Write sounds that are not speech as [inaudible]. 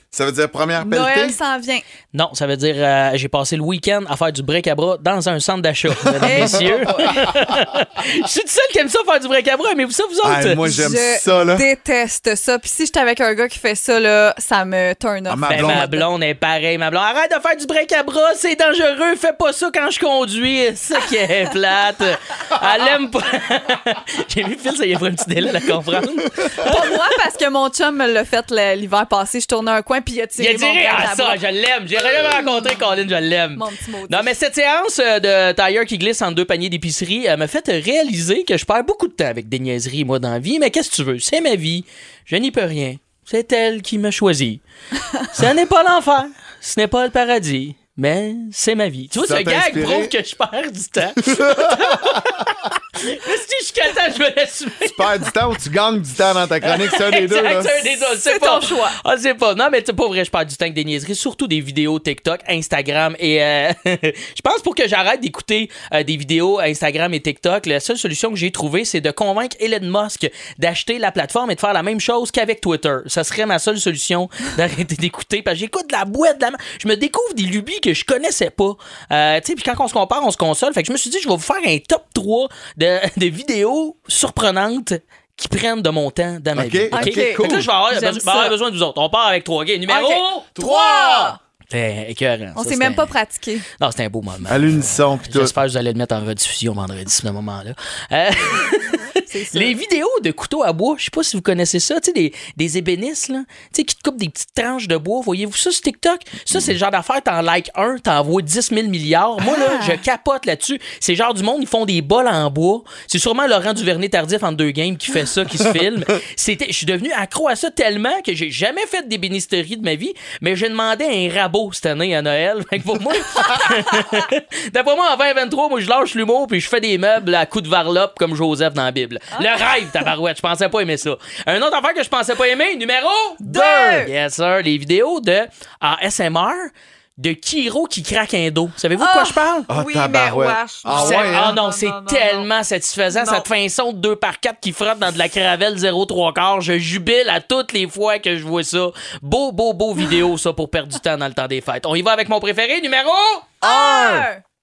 Ça veut dire première Noël pelletée? s'en vient. Non, ça veut dire euh, j'ai passé le week-end à faire du bric à bras dans un centre d'achat, mesdames, messieurs. [laughs] je suis tout seul qui aime ça faire du bric à bras, mais vous ça, vous autres? Ah, moi, j'aime Je ça, là. déteste ça. Puis si j'étais avec un gars qui fait ça, là, ça me turn off. Ah, ma Ben, blonde- ma blonde est pareil, ma blonde. Arrête de faire du break à bras, c'est dangereux, fais pas ça quand je conduis. [laughs] C'est ça qui est plate. Elle aime pas. [laughs] J'ai vu Phil, ça y a pris un petit délai à la comprendre. Pas moi, parce que mon chum me l'a fait le- l'hiver passé. Je tournais un coin, coin puis il a Il a tiré dit mon rien verre à à la ça, bouche. je l'aime. J'ai jamais rencontré Colin, je l'aime. Mon petit mot. Non, mais cette séance euh, de tailleur qui glisse entre deux paniers d'épicerie elle m'a fait réaliser que je perds beaucoup de temps avec des niaiseries, moi, dans la vie. Mais qu'est-ce que tu veux? C'est ma vie. Je n'y peux rien. C'est elle qui m'a [laughs] choisi. Ce n'est pas l'enfer. Ce n'est pas le paradis. Mais c'est ma vie. Tu vois, Ça ce t'a gag inspiré? prouve que je perds du [laughs] temps. Si je suis content, je me laisse Tu perds du temps ou tu gagnes du temps dans ta chronique, c'est un des deux. Exact, là. c'est un des deux, je sais C'est pas. ton choix. Ah, c'est pas. Non, mais c'est pas vrai, je parle du temps avec des niaiseries, surtout des vidéos TikTok, Instagram et. euh, [laughs] je pense pour que j'arrête d'écouter euh, des vidéos Instagram et TikTok, la seule solution que j'ai trouvée, c'est de convaincre Elon Musk d'acheter la plateforme et de faire la même chose qu'avec Twitter. Ça serait ma seule solution [laughs] d'arrêter d'écouter parce que j'écoute de la boîte de la main. Je me découvre des lubies que je connaissais pas. Euh, tu sais, puis quand on se compare, on se console. Fait que je me suis dit, je vais vous faire un top 3 de, [laughs] de vidéos surprenantes qui prennent de mon temps dans ma Ok, vie. ok, Fait que cool. là, je vais avoir, J'aime besoin- je vais avoir ça. besoin de vous autres. On part avec 3 gays. Numéro Ok. 3! C'était écœurant. On Ça, s'est c'était- même pas pratiqué. Non, c'était un beau moment. À l'unisson, pis tout. J'espère que vous allez le mettre en rediffusion vendredi, ce moment-là. Euh, [laughs] les vidéos de couteaux à bois, je sais pas si vous connaissez ça, tu sais, des, des ébénistes, là, tu sais, qui te coupent des petites tranches de bois. Voyez-vous ça sur TikTok? Ça, c'est le genre d'affaire, t'en likes un, t'envoies 10 000 milliards. Moi, là, je capote là-dessus. C'est genre du monde, ils font des bols en bois. C'est sûrement Laurent Duvernay Tardif en deux games qui fait ça, qui se filme. C'était, je suis devenu accro à ça tellement que j'ai jamais fait d'ébénisterie de ma vie, mais j'ai demandé un rabot cette année à Noël. Fait que pour moi, D'après moi, en 2023, moi, je lâche l'humour puis je fais des meubles à coups de varlope comme Joseph dans la Bible. Le rêve, tabarouette. Je pensais pas aimer ça. Un autre affaire que je pensais pas aimer, numéro 2. Yes, sir. Les vidéos de ASMR de Kiro qui craque un dos. Savez-vous de quoi je parle? Ah, Oui, tabarouette. mais wesh. Ah C'est- ouais, hein? ah non, c'est tellement satisfaisant. Ça te fait un son de 2 par 4 qui frotte dans de la caravelle 0,3 quarts. Je jubile à toutes les fois que je vois ça. Beau, beau, beau vidéo, ça, pour perdre du temps dans le temps des fêtes. On y va avec mon préféré, numéro Ah